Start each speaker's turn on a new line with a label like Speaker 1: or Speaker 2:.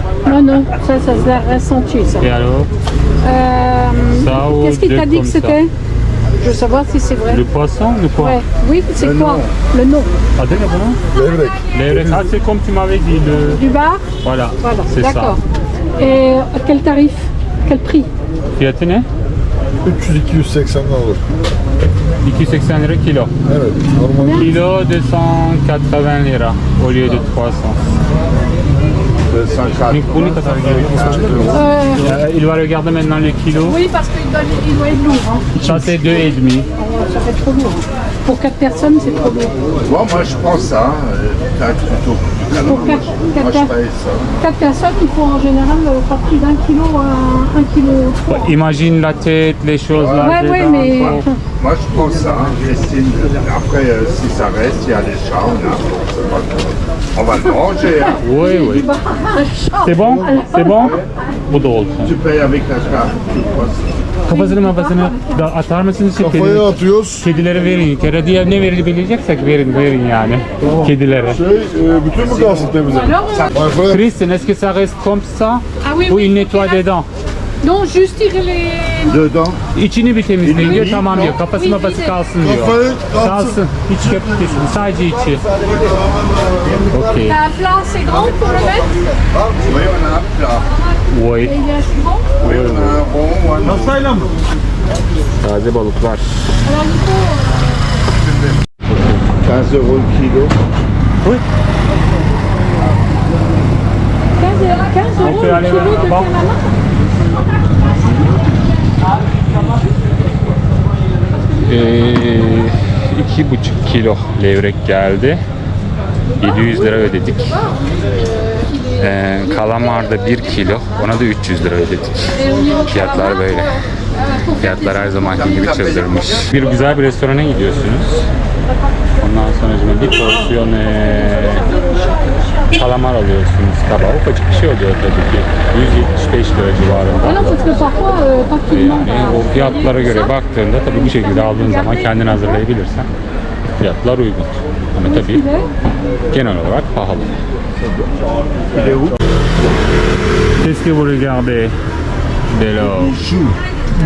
Speaker 1: Non, non, ça, ça se reste entier, ça.
Speaker 2: Et alors?
Speaker 1: Euh,
Speaker 2: Ça ou
Speaker 1: Qu'est-ce qu'il
Speaker 2: deux
Speaker 1: t'a dit
Speaker 2: comme
Speaker 1: que
Speaker 2: ça.
Speaker 1: c'était? Je veux savoir si c'est vrai.
Speaker 2: Le poisson, le quoi
Speaker 1: Ouais. Oui, c'est quoi Le nom
Speaker 2: Adı ne bunun?
Speaker 3: Levrek.
Speaker 2: Levrek. Ah c'est comme tu m'avais dit. Le...
Speaker 1: du bar
Speaker 2: Voilà.
Speaker 1: Voilà,
Speaker 2: C'est ça.
Speaker 1: d'accord. Et à quel tarif Quel prix
Speaker 2: Fiyatı ne?
Speaker 3: 300-280 olur.
Speaker 2: 280 lira kilo.
Speaker 3: Evet. Normal.
Speaker 2: Kilo 280 lira au lieu de 300.
Speaker 4: 204.
Speaker 2: Donc, bu ne kadar geliyor?
Speaker 1: Euh,
Speaker 2: Il va regarder maintenant le kilo.
Speaker 1: Oui, parce qu'il doit, il doit être lourd. hein.
Speaker 2: Ça c'est 2,5.
Speaker 1: Ça fait trop lourd. Pour 4 personnes, c'est trop lourd.
Speaker 4: Bon, moi je prends ça. Euh, 4 plutôt que du calamar.
Speaker 1: Pour quatre- quatre
Speaker 4: Moi je
Speaker 1: personnes.
Speaker 4: paye ça.
Speaker 1: 4 personnes, il faut en général euh, pas plus d'un kilo à un kilo.
Speaker 2: Imagine la tête, les choses là.
Speaker 1: Ouais, ouais, mais.
Speaker 4: Moi je prends ça, Christine. Après, euh, si ça reste, il y a des chats, on a. va le manger. Hein.
Speaker 2: Oui, oui. C'est bon? C'est bon?
Speaker 4: Tu payes avec la carte.
Speaker 2: Kafasını mafasını da atar mısınız?
Speaker 3: Kafaya
Speaker 2: kedi-
Speaker 3: atıyoruz.
Speaker 2: Kedilere verin. Kere diye ne verebileceksek verin verin yani. Kedilere.
Speaker 3: Şey, e, bütün mü kalsın temize?
Speaker 1: Alors, euh,
Speaker 3: My friend,
Speaker 2: Christian, est-ce que ça reste comme ça
Speaker 1: ah oui,
Speaker 2: Ou
Speaker 1: oui.
Speaker 2: il nettoie dedans
Speaker 1: Non, juste tirer les.
Speaker 4: Dedans,
Speaker 2: İçini bir temizleyin diyor tamam diyor. Kafası
Speaker 1: Oui,
Speaker 2: mafası kalsın diyor.
Speaker 3: Kafayı kalsın.
Speaker 2: Kalsın. Hiç köpürtüsün. Sadece içi. Okey.
Speaker 1: T'as un plat assez grand pour le mettre
Speaker 4: oui, on a un plat. Oui, on autre.
Speaker 5: Masayla mı?
Speaker 2: Taze balıklar.
Speaker 1: Alors il faut
Speaker 4: 15 euros le kilo.
Speaker 1: 15, 15 euros
Speaker 2: peut
Speaker 1: le
Speaker 2: aller là-bas. Ee, iki buçuk kilo levrek geldi. 700 lira ödedik. Ee, kalamar da 1 kilo. Ona da 300 lira ödedik. Fiyatlar böyle. Fiyatlar her zamanki gibi çıldırmış. Bir güzel bir restorana gidiyorsunuz. Ondan sonra bir porsiyon ee, kalamar alıyorsunuz tabağa. Ufacık bir şey oluyor tabii ki. 175 lira civarında.
Speaker 1: monde.
Speaker 2: Yani o fiyatlara göre baktığında tabii bu şekilde aldığın zaman kendin hazırlayabilirsen fiyatlar uygun. Ama tabii genel olarak pahalı. Qu'est-ce que vous regardez dès lors